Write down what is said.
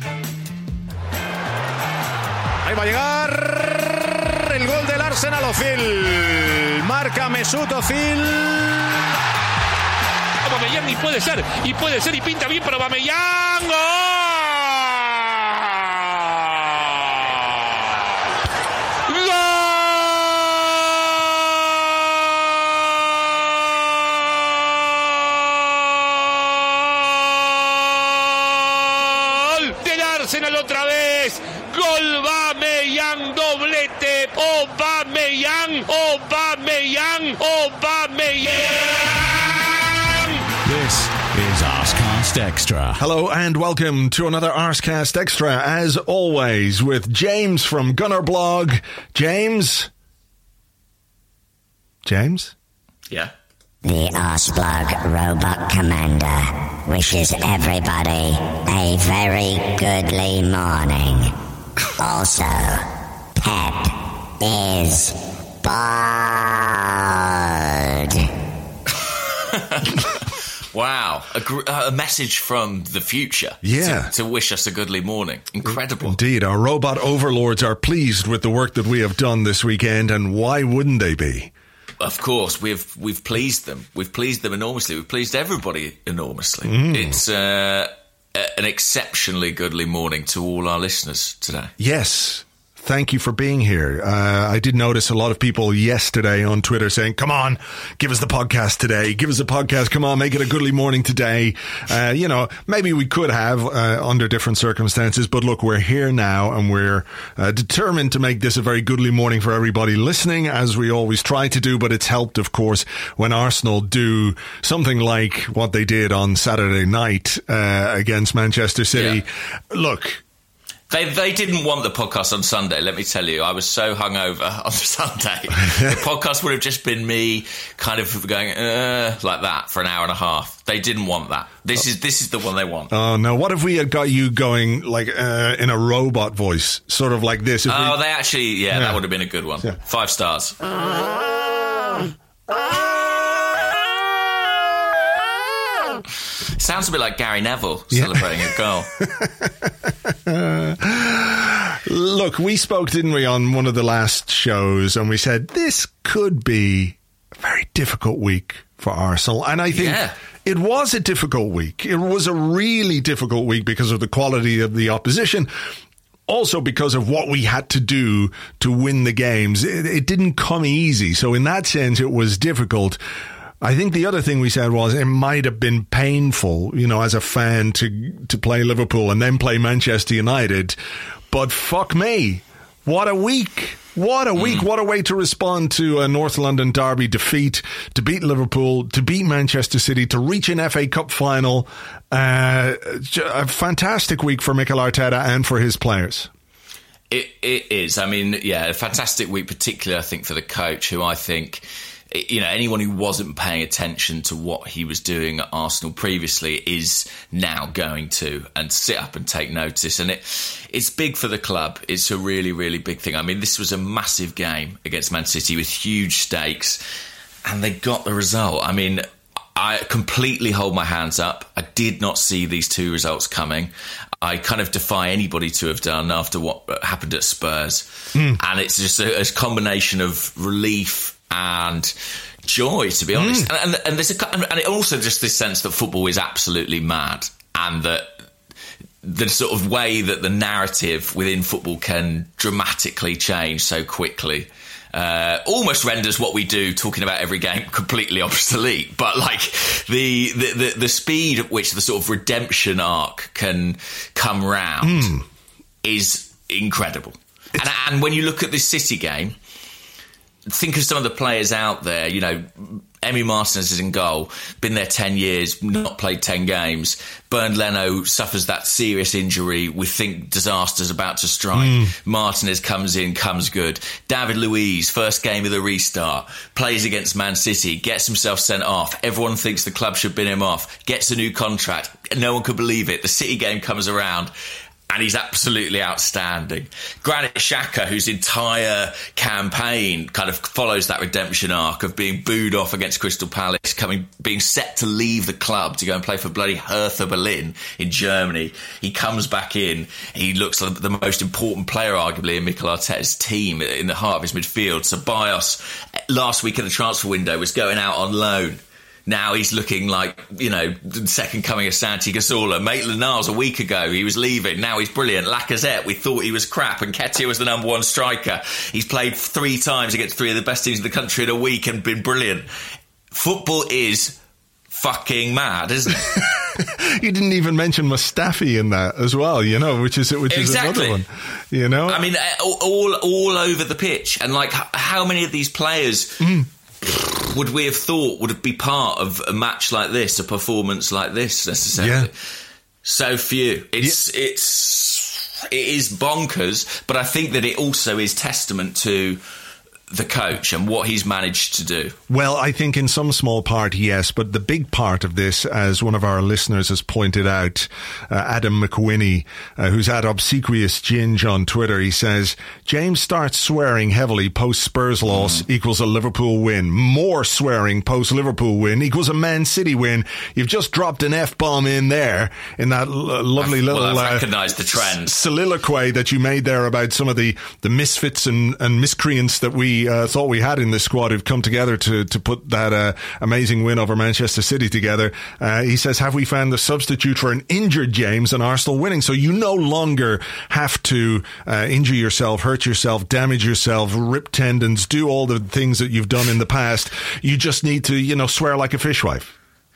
Ahí va a llegar el gol del Arsenal Ozil. Marca Mesut Ozil. Aubameyang y puede ser, y puede ser, y pinta bien para Aubameyang. ¡Gol! ¡Gol! Del Arsenal otra vez. Gol Aubameyang, doblete. This is Arscast Extra. Hello and welcome to another Arscast Extra, as always, with James from Gunnerblog. James? James? Yeah. The Arseblog Robot Commander wishes everybody a very goodly morning. Also, Pep is bald. Wow, a, gr- uh, a message from the future. Yeah. To, to wish us a goodly morning. Incredible. Indeed, our robot overlords are pleased with the work that we have done this weekend, and why wouldn't they be? Of course, we've we've pleased them. We've pleased them enormously. We've pleased everybody enormously. Mm. It's uh, an exceptionally goodly morning to all our listeners today. Yes. Thank you for being here. Uh, I did notice a lot of people yesterday on Twitter saying, come on, give us the podcast today. Give us the podcast. Come on, make it a goodly morning today. Uh, you know, maybe we could have uh, under different circumstances, but look, we're here now and we're uh, determined to make this a very goodly morning for everybody listening, as we always try to do. But it's helped, of course, when Arsenal do something like what they did on Saturday night uh, against Manchester City. Look, They they didn't want the podcast on Sunday. Let me tell you, I was so hungover on Sunday. the podcast would have just been me, kind of going uh, like that for an hour and a half. They didn't want that. This is this is the one they want. Oh no! What if we had got you going like uh, in a robot voice, sort of like this? If we- Oh, they actually, yeah, Yeah. that would have been a good one. Yeah. Five stars. Sounds a bit like Gary Neville celebrating a goal. Look, we spoke, didn't we, on one of the last shows, and we said this could be a very difficult week for Arsenal, and I think. Yeah. It was a difficult week. It was a really difficult week because of the quality of the opposition. Also because of what we had to do to win the games. It, it didn't come easy. So in that sense, it was difficult. I think the other thing we said was it might have been painful, you know, as a fan to to play Liverpool and then play Manchester United. But fuck me, what a week! What a week! What a way to respond to a North London derby defeat, to beat Liverpool, to beat Manchester City, to reach an FA Cup final. Uh, a fantastic week for Mikel Arteta and for his players. It, it is. I mean, yeah, a fantastic week, particularly, I think, for the coach, who I think, you know, anyone who wasn't paying attention to what he was doing at Arsenal previously is now going to and sit up and take notice. And it it's big for the club. It's a really, really big thing. I mean, this was a massive game against Man City with huge stakes, and they got the result. I mean, I completely hold my hands up. I did not see these two results coming. I kind of defy anybody to have done after what happened at Spurs. Hmm. And it's just a, a combination of relief and joy, to be honest. And, and, and there's a, and it also just this sense that football is absolutely mad and that the sort of way that the narrative within football can dramatically change so quickly uh, almost renders what we do talking about every game completely obsolete. But like the, the the the speed at which the sort of redemption arc can come round is incredible. And, and when you look at this City game, think of some of the players out there. You know, Emi Martinez is in goal, been there 10 years, not played 10 games. Bernd Leno suffers that serious injury. We think disaster's about to strike. Mm. Martinez comes in, comes good. David Luiz, first game of the restart, plays against Man City, gets himself sent off. Everyone thinks the club should bin him off, gets a new contract. No one could believe it. The City game comes around and he's absolutely outstanding. Granit Xhaka, whose entire campaign kind of follows that redemption arc of being booed off against Crystal Palace, coming, being set to leave the club to go and play for bloody Hertha Berlin in Germany. He comes back in. He looks like the most important player, arguably, in Mikel Arteta's team in the heart of his midfield. Ceballos, eh, last week in the transfer window, was going out on loan now he's looking like, you know, second coming of Santi Cazorla. Maitland Niles a week ago, he was leaving. Now he's brilliant. Lacazette, we thought he was crap. And Nketiah was the number one striker. He's played three times against three of the best teams in the country in a week and been brilliant. Football is fucking mad, isn't it? you didn't even mention Mustafi in that as well, you know, which is which exactly. is another one. You know, I mean, uh, all all over the pitch, and like how many of these players mm would we have thought would be part of a match like this, a performance like this necessarily? Yeah. So few. It's yeah. it's it is bonkers, but I think that it also is testament to the coach and what he's managed to do? Well, I think in some small part, yes, but the big part of this, as one of our listeners has pointed out, uh, Adam McWhinney, uh, who's at Obsequious Ginge on Twitter, he says, James starts swearing heavily post Spurs loss mm. equals a Liverpool win. More swearing post Liverpool win equals a Man City win. You've just dropped an F bomb in there in that l- lovely I've, little well, I've uh, recognized the trend. soliloquy that you made there about some of the, the misfits and, and miscreants that we uh, thought we had in this squad who've come together to to put that uh, amazing win over Manchester City together. Uh, he says, "Have we found the substitute for an injured James and Arsenal winning?" So you no longer have to uh, injure yourself, hurt yourself, damage yourself, rip tendons, do all the things that you've done in the past. You just need to, you know, swear like a fishwife.